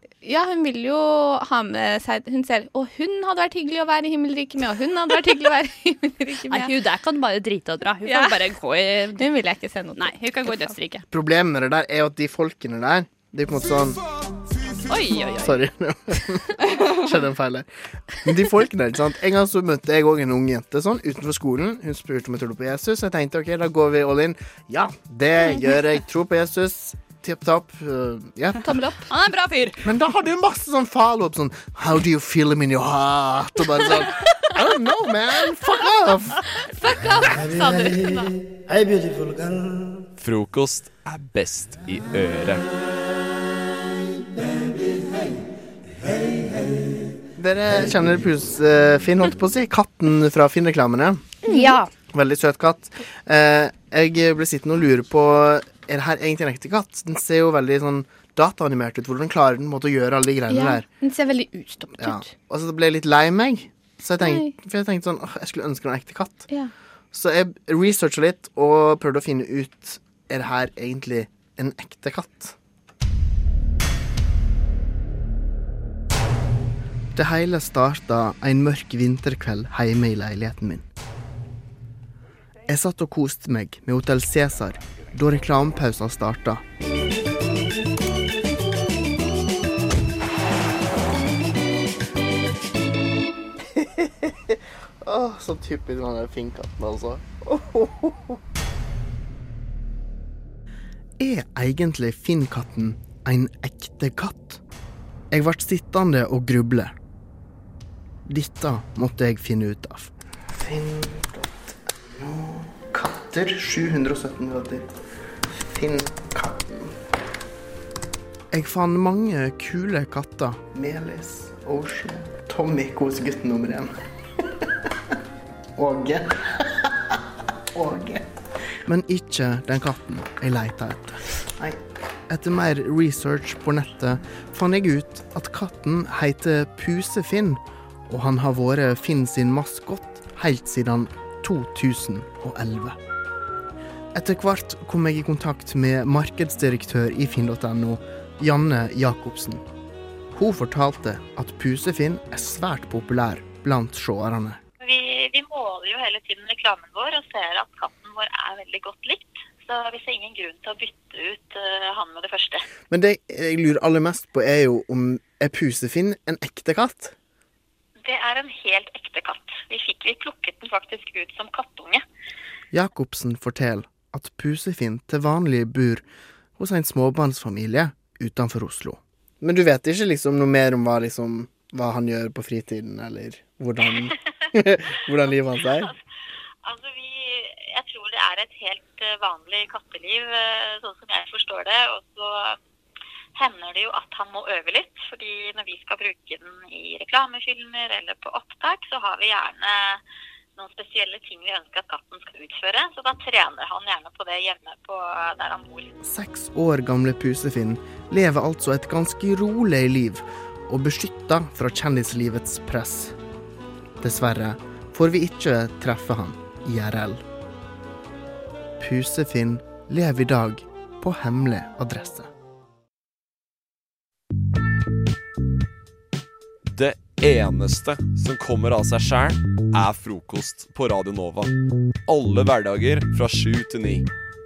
Ja, hun vil jo ha med seg Hun ser Og hun hadde vært hyggelig å være i himmelriket med, og hun hadde vært hyggelig å være i himmelriket med. hun der kan bare drite og dra. Hun kan bare gå i Hun vil jeg ikke se noe til. Nei, hun kan gå i dødsriket. Problemet med det der er jo at de folkene der Det er på en måte sånn Oi, oi, oi. Sorry. Skjedde en feil der. Men de folkene, ikke sant. En gang så møtte jeg òg en ung jente sånn utenfor skolen. Hun spurte om jeg trodde på Jesus. Jeg tenkte OK, da går vi all in. Ja, det gjør jeg. Tro på Jesus. Tipp topp. Uh, ja. Tommel opp. Han er en bra fyr. Men da hadde hun masse sånn follow-up sånn How do you feel him in your heart? Og bare sånn I don't know, man. Fuck off. Frokost er best i øret. Dere kjenner Pus eh, Finn, holdt på å si. Katten fra Finn-reklamene. Ja. Veldig søt katt. Eh, jeg ble sittende og lure på Er det her egentlig en ekte katt. Den ser jo veldig sånn dataanimert ut. Hvordan klarer den på en måte å gjøre alle de greiene der? Den ser veldig utstoppet Ja. ut. Og så ble jeg litt lei meg. Så jeg tenkte, for jeg tenkte sånn «Åh, Jeg skulle ønske det var en ekte katt. Ja. Så jeg researcha litt og prøvde å finne ut Er det her egentlig en ekte katt. Det hele starta en mørk vinterkveld hjemme i leiligheten min. Jeg satt og koste meg med Hotell Cæsar da reklamepausen starta. Åh, så typisk han der finkatten, altså. Er egentlig finnkatten en ekte katt? Jeg ble sittende og gruble. Dette måtte jeg finne ut av. Finn.no Katter 717 katter. Finnkatten. Jeg fant mange kule katter. Melis, Ocean, Tommy kosegutten nummer én. Åge. Åge. Men ikke den katten jeg leita etter. Nei. Etter mer research på nettet fant jeg ut at katten heter Pusefinn, og han har vært Finn sin maskott helt siden 2011. Etter hvert kom jeg i kontakt med markedsdirektør i finn.no, Janne Jacobsen. Hun fortalte at Pusefinn er svært populær blant seerne. Vi, vi måler jo hele tiden reklamen vår og ser at katten vår er veldig godt likt. Så vi ser ingen grunn til å bytte ut eh, han med det første. Men det jeg lurer aller mest på, er jo om er Pusefinn en ekte katt? Det er en helt ekte katt. Vi fikk vi plukket den faktisk ut som kattunge. Jacobsen forteller at Pusefinn til vanlig bor hos en småbarnsfamilie utenfor Oslo. Men du vet ikke liksom noe mer om hva, liksom, hva han gjør på fritiden, eller hvordan, hvordan livet hans er? Altså, vi, jeg tror det er et helt eh, vanlig katteliv, eh, sånn som jeg forstår det. Og så hender det jo at han må øve litt. fordi når vi skal bruke den i reklamefilmer eller på opptak, så har vi gjerne noen spesielle ting vi ønsker at katten skal utføre. Så da trener han gjerne på det hjemme på der han bor. Seks år gamle Pusefinn lever altså et ganske rolig liv, og beskytta fra kjendislivets press. Dessverre får vi ikke treffe han IRL. Pusefinn lever i dag på hemmelig adresse. Det eneste som kommer av seg sjæl, er frokost på Radio Nova. Alle hverdager fra sju til ni.